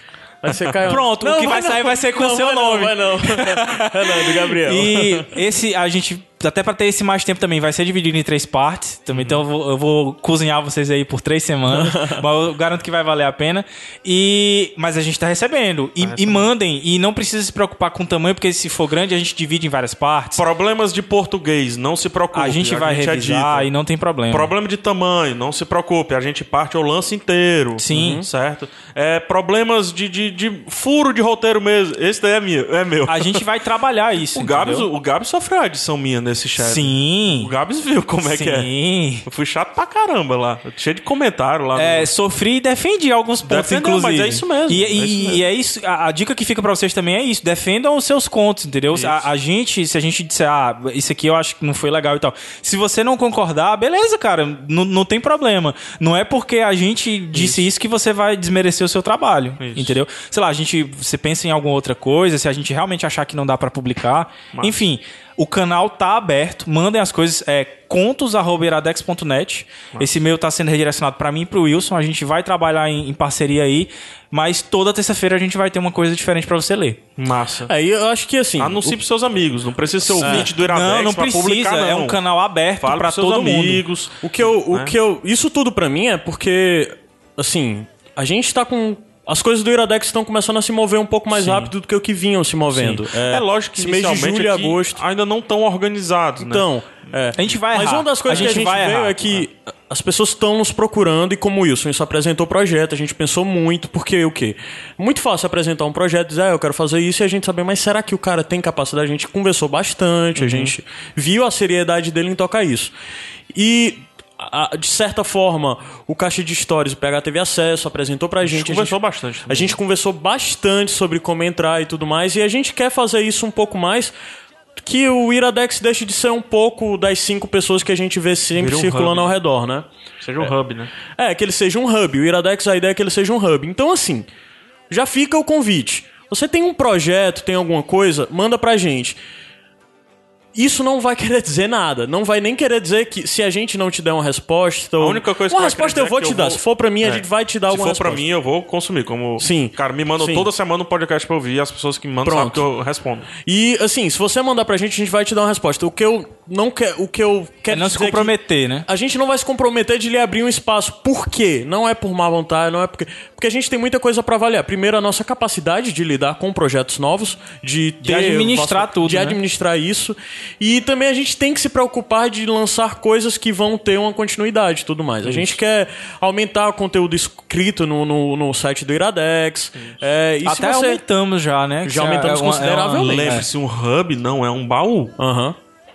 Vai ser Caio. Pronto, o que vai sair vai ser com o seu vai nome. Não, vai não. é não, é do Gabriel. E esse, a gente, até pra ter esse mais tempo também, vai ser dividido em três partes. Também, Então eu vou, eu vou cozinhar vocês aí por três semanas. mas eu garanto que vai valer a pena. E, mas a gente tá recebendo. E, e mandem. E não precisa se preocupar com o tamanho, porque se for grande, a gente divide em várias partes. Problemas de português, não se preocupe. a gente vai revisar edita. e não tem problema. Problema de tamanho, não se preocupe. A gente parte o lance inteiro. Uhum. Sim. Certo? É, problemas de, de, de furo de roteiro mesmo. Esse daí é meu. É meu. A gente vai trabalhar isso. O Gabs, entendeu? o Gabs sofreu a adição minha nesse chat. Sim. O Gabs viu como é que é. Sim. Eu fui chato pra caramba lá. Cheio de comentário lá. no- É, sofri e defendi alguns pontos, Defendeu, inclusive. mas é isso mesmo, E, é isso e- mesmo. e é isso. A, a dica que fica pra vocês também é isso. Defendam os seus contos, entendeu? A, a gente, se a gente disser, ah, isso aqui eu acho que não foi legal e tal. Se você não concordar, beleza, cara. Não, não tem problema. Não é porque a gente disse isso, que você vai desmerecer o seu trabalho, entendeu? Sei lá, a gente, você pensa em alguma outra coisa, se a gente realmente achar que não dá pra publicar. Enfim, o canal tá aberto. Mandem as coisas. É, contos@iradex.net. Esse e-mail está sendo redirecionado para mim e para o Wilson. A gente vai trabalhar em, em parceria aí, mas toda terça-feira a gente vai ter uma coisa diferente para você ler. Massa. É, Aí eu acho que assim. Anuncie pros seus amigos. Não precisa ser ouvinte É. do Iradex não, não pra precisa. publicar, não. É um canal aberto Fala para pros seus todo mundo. amigos. O que eu, o né? que eu, isso tudo pra mim é porque assim, a gente tá com as coisas do Iradex estão começando a se mover um pouco mais rápido do que o que vinham se movendo. É, lógico que esse mês de inicialmente julho e aqui agosto. ainda não tão organizados, né? Então, é. A gente vai Mas errar. uma das coisas A gente que a vai gente veio errar. né? é que as pessoas estão nos procurando e como o Wilson isso apresentou o projeto, a gente pensou muito, porque o quê? Muito fácil apresentar um projeto, dizer, ah, eu quero fazer isso e a gente saber, mas será que o cara tem capacidade? A gente conversou bastante, Uhum. a gente viu a seriedade dele em tocar isso. E a- a- de certa forma, o Caixa de Stories, o PH teve acesso, apresentou pra gente. a gente- conversou bastante também. A gente conversou bastante sobre como entrar e tudo mais, e a gente quer fazer isso um pouco mais. Que o Iradex deixe de ser um pouco das cinco pessoas que a gente vê sempre Vira um hub, circulando ao né? redor, né? Seja um hub, né? É, que ele seja um hub. O Iradex, a ideia é que ele seja um hub. Então, assim, já fica o convite. Você tem um projeto, tem alguma coisa, manda pra gente. Isso não vai querer dizer nada. Não vai nem querer dizer que se a gente não te der uma resposta. ou- única coisa que uma vai resposta eu querer dizer vou é que te eu dar. vou- Se for pra mim, É. a gente vai te dar Se alguma for pra resposta. mim, eu vou consumir. Como... Sim. Cara, me mandam Sim. toda semana um podcast pra eu ouvir. As pessoas que me mandam sabem Pronto. que eu respondo. E assim, se você mandar pra gente, a gente vai te dar uma resposta. O que eu não quero, o que eu É quero não se dizer é que comprometer, né? A gente não vai se comprometer de lhe abrir um espaço. Por quê? Não é por má vontade, não é porque. Porque a gente tem muita coisa pra avaliar. Primeiro, a nossa capacidade de lidar com projetos novos, de, ter administrar tudo, De né? administrar isso. E também a gente tem que se preocupar de lançar coisas que vão ter uma continuidade e tudo mais. A gente quer aumentar o conteúdo escrito no, no, no site do Iradex. É, e se Até você- aumentamos já, né? Que Já aumentamos uma- consideravelmente. é. Lembre-se, um hub não é um baú. Aham.